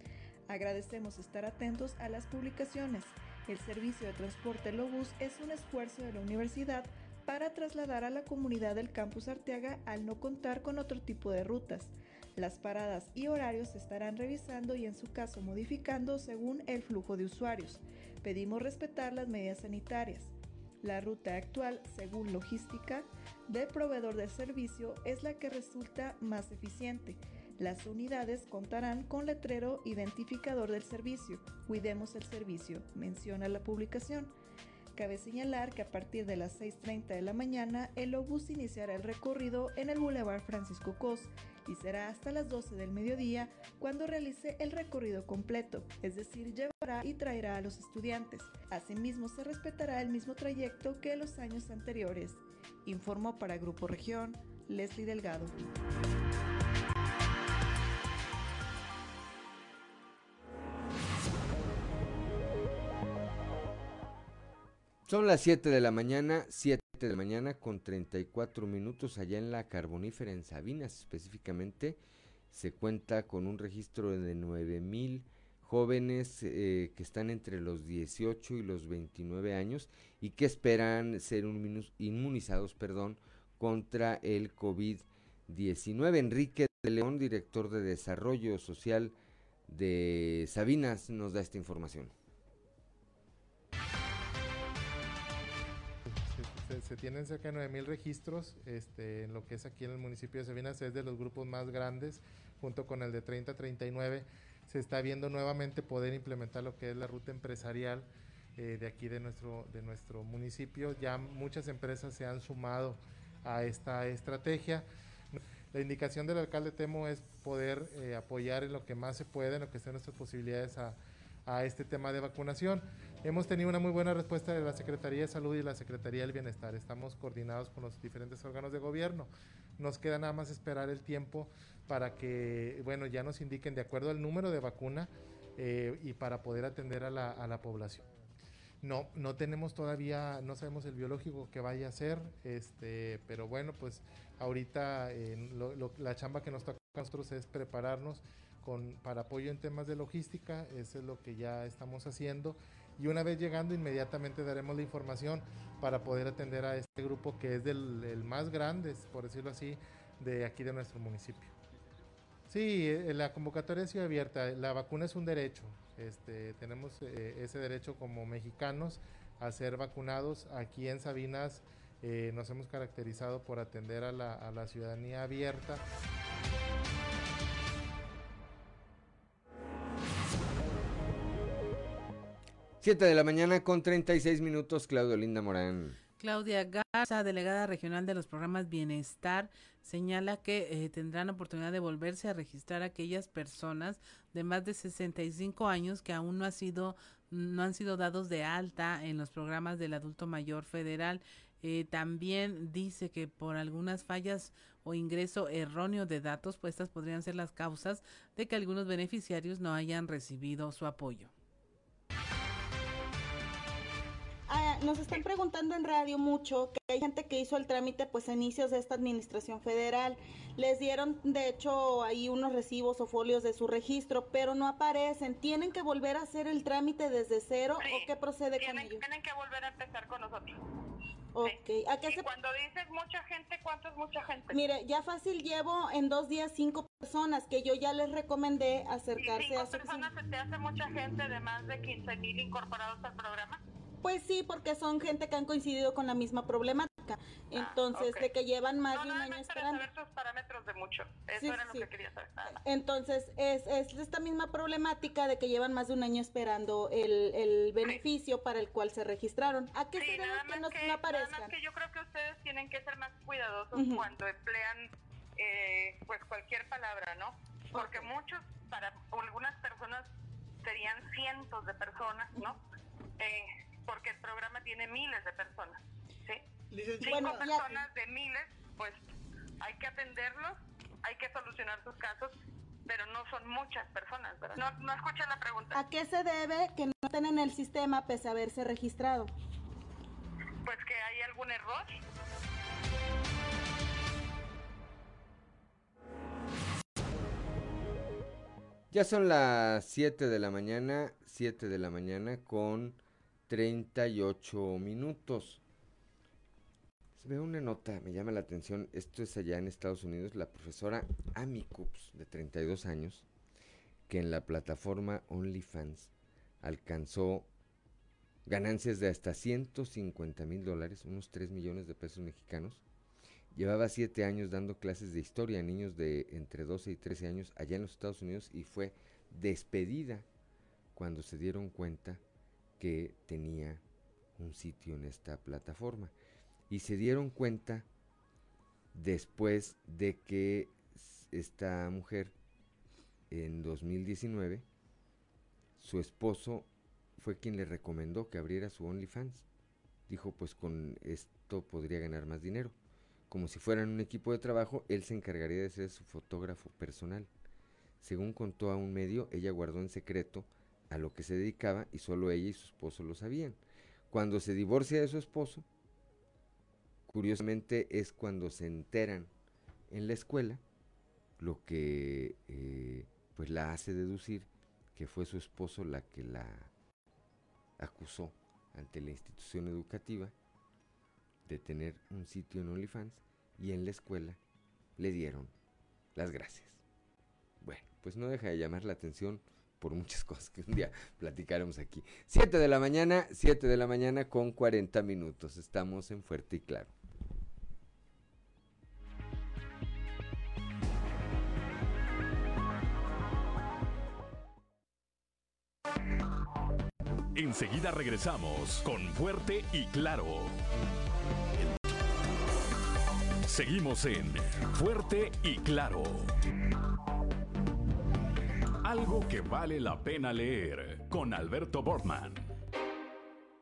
Agradecemos estar atentos a las publicaciones. El servicio de transporte Lobus es un esfuerzo de la universidad para trasladar a la comunidad del campus Arteaga al no contar con otro tipo de rutas. Las paradas y horarios se estarán revisando y en su caso modificando según el flujo de usuarios. Pedimos respetar las medidas sanitarias. La ruta actual, según logística del proveedor del servicio, es la que resulta más eficiente. Las unidades contarán con letrero identificador del servicio. Cuidemos el servicio, menciona la publicación. Cabe señalar que a partir de las 6.30 de la mañana el obús iniciará el recorrido en el Boulevard Francisco Cos y será hasta las 12 del mediodía cuando realice el recorrido completo, es decir, llevará y traerá a los estudiantes. Asimismo, se respetará el mismo trayecto que los años anteriores, informó para Grupo Región Leslie Delgado. Son las 7 de la mañana, 7 de la mañana con 34 minutos allá en la carbonífera en Sabinas específicamente. Se cuenta con un registro de 9 mil jóvenes eh, que están entre los 18 y los 29 años y que esperan ser inmunizados perdón, contra el COVID-19. Enrique de León, director de Desarrollo Social de Sabinas, nos da esta información. Se, tienen cerca de 9.000 registros este, en lo que es aquí en el municipio de Sabinas, es de los grupos más grandes, junto con el de 3039. Se está viendo nuevamente poder implementar lo que es la ruta empresarial eh, de aquí de nuestro, de nuestro municipio. Ya muchas empresas se han sumado a esta estrategia. La indicación del alcalde Temo es poder eh, apoyar en lo que más se puede, en lo que estén nuestras posibilidades a, a este tema de vacunación. Hemos tenido una muy buena respuesta de la Secretaría de Salud y la Secretaría del Bienestar. Estamos coordinados con los diferentes órganos de gobierno. Nos queda nada más esperar el tiempo para que, bueno, ya nos indiquen de acuerdo al número de vacuna eh, y para poder atender a la, a la población. No, no tenemos todavía, no sabemos el biológico que vaya a ser, este, pero bueno, pues ahorita eh, la chamba que nos toca a nosotros es prepararnos para apoyo en temas de logística, eso es lo que ya estamos haciendo y una vez llegando inmediatamente daremos la información para poder atender a este grupo que es del, el más grande, por decirlo así, de aquí de nuestro municipio. Sí, eh, la convocatoria ha sido abierta, la vacuna es un derecho, este, tenemos eh, ese derecho como mexicanos a ser vacunados. Aquí en Sabinas eh, nos hemos caracterizado por atender a la ciudadanía abierta. 7 de la mañana con 36 minutos, Claudio Linda Morán. Claudia Garza, delegada regional de los programas Bienestar, señala que eh, tendrán oportunidad de volverse a registrar aquellas personas de más de 65 años que aún no, ha sido, no han sido dados de alta en los programas del adulto mayor federal. Eh, también dice que por algunas fallas o ingreso erróneo de datos, pues estas podrían ser las causas de que algunos beneficiarios no hayan recibido su apoyo. Ah, nos están preguntando en radio mucho que hay gente que hizo el trámite pues a inicios de esta administración federal. Les dieron de hecho ahí unos recibos o folios de su registro, pero no aparecen. ¿Tienen que volver a hacer el trámite desde cero o qué procede con ellos? Tienen que volver a empezar con nosotros. Ok. ¿A qué y cuando dices mucha gente, ¿cuánto es mucha gente? Mire, ya fácil llevo en dos días cinco personas que yo ya les recomendé acercarse a su personas se te hace mucha gente de más de 15 mil incorporados al programa? Pues sí, porque son gente que han coincidido con la misma problemática. Ah, Entonces, de que llevan más de un año esperando. saber tus parámetros de mucho. Eso era lo que quería saber. Entonces, es, es, esta misma problemática de que llevan más de un año esperando el, el beneficio para el cual se registraron. ¿A qué se debe que no, que, aparezcan? Nada más que yo creo que ustedes tienen que ser más cuidadosos cuando emplean eh, pues cualquier palabra, ¿no? Porque muchos, para algunas personas, serían cientos de personas, ¿no? Eh, porque el programa tiene miles de personas. ¿sí? Cinco personas de miles, pues hay que atenderlos, hay que solucionar sus casos, pero no son muchas personas, ¿verdad? No, no escuchan la pregunta. ¿A qué se debe que no estén en el sistema pese a haberse registrado? Pues que hay algún error. Ya son las 7 de la mañana, 7 de la mañana con 38 minutos. Veo una nota, me llama la atención, esto es allá en Estados Unidos, la profesora Amy Coops, de 32 años, que en la plataforma OnlyFans alcanzó ganancias de hasta 150 mil dólares, unos 3 millones de pesos mexicanos. Llevaba 7 años dando clases de historia a niños de entre 12 y 13 años allá en los Estados Unidos y fue despedida cuando se dieron cuenta que tenía un sitio en esta plataforma. Y se dieron cuenta después de que esta mujer en 2019, su esposo fue quien le recomendó que abriera su OnlyFans. Dijo, pues con esto podría ganar más dinero. Como si fueran un equipo de trabajo, él se encargaría de ser su fotógrafo personal. Según contó a un medio, ella guardó en secreto a lo que se dedicaba y solo ella y su esposo lo sabían. Cuando se divorcia de su esposo, curiosamente es cuando se enteran en la escuela, lo que eh, pues la hace deducir que fue su esposo la que la acusó ante la institución educativa de tener un sitio en OnlyFans y en la escuela le dieron las gracias. Bueno, pues no deja de llamar la atención por muchas cosas que un día platicaremos aquí. 7 de la mañana, 7 de la mañana con 40 minutos. Estamos en Fuerte y Claro. Enseguida regresamos con Fuerte y Claro. Seguimos en Fuerte y Claro. Algo que vale la pena leer con Alberto Bortman.